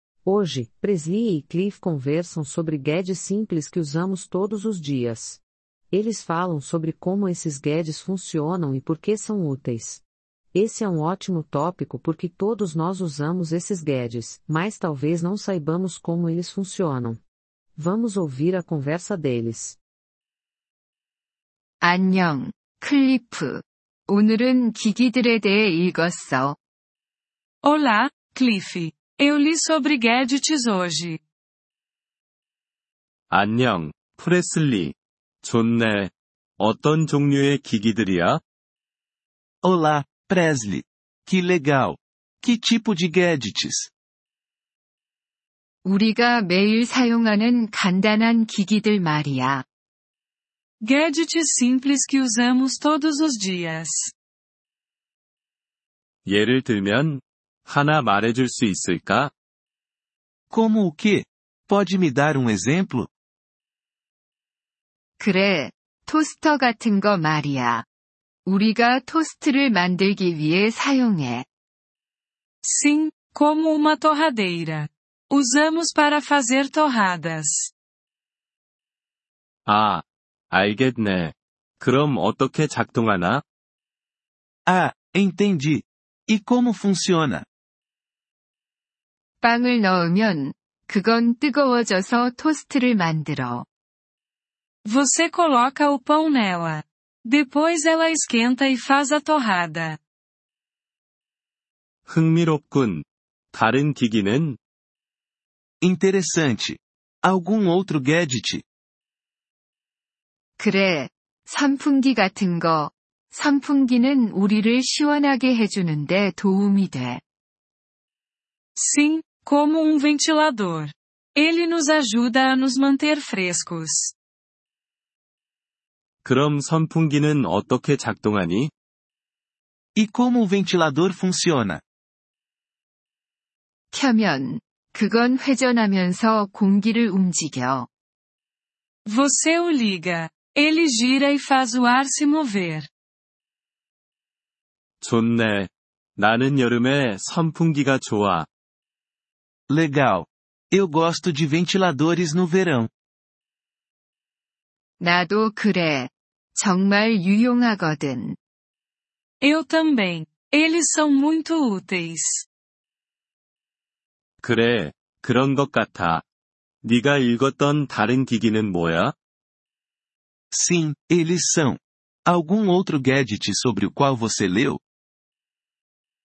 Hoje, Presley e Cliff conversam sobre gadgets simples que usamos todos os dias. Eles falam sobre como esses gadgets funcionam e por que são úteis. Esse é um ótimo tópico porque todos nós usamos esses gadgets, mas talvez não saibamos como eles funcionam. Vamos ouvir a conversa deles. 안녕, 클리프. 오늘은 기기들에 대해 읽었어. Olá, Cliff. Eu li sobre gadgets hoje. 안녕, 프레슬리. 좋네. 어떤 종류의 기기들이야? Olá, Presley. Que legal. Que tipo de gadgets? 우리가 매일 사용하는 간단한 기기들 말이야. Gadgets simples que usamos todos os dias. 예를 들면, 하나 말해줄 수 있을까? Como o que? Pode me dar um exemplo? 그래, 토스터 같은 거 말이야. 우리가 토스트를 만들기 위해 사용해. Sim, como uma torradeira. Usamos para fazer torradas. 아, 알겠네. 그럼 어떻게 작동하나? Ah, entendi. E como funciona? 빵을 넣으면 그건 뜨거워져서 토스트를 만들어. Você coloca o pão nela. Depois ela esquenta e faz a torrada. 흥미롭군. 다른 기기는? Interessante. Algum outro gadget? 그래, 선풍기 같은 거. 선풍기는 우리를 시원하게 해주는데 도움이 돼. Sim, como um ventilador. Ele nos ajuda a nos manter frescos. 그럼 선풍기는 어떻게 작동하니? E como o ventilador funciona? 켜면 그건 회전하면서 공기를 움직여. Você o liga. Ele gira e faz o ar se mover. 좋네. 나는 여름에 선풍기가 좋아. Legal. Eu gosto de ventiladores no verão. 나도 그래. 정말 유용하거든. Eu também. Eles são muito úteis. 그래, 그런 것 같아. 네가 읽었던 다른 기기는 뭐야? Sim, eles são. Algum outro gadget sobre o qual você leu?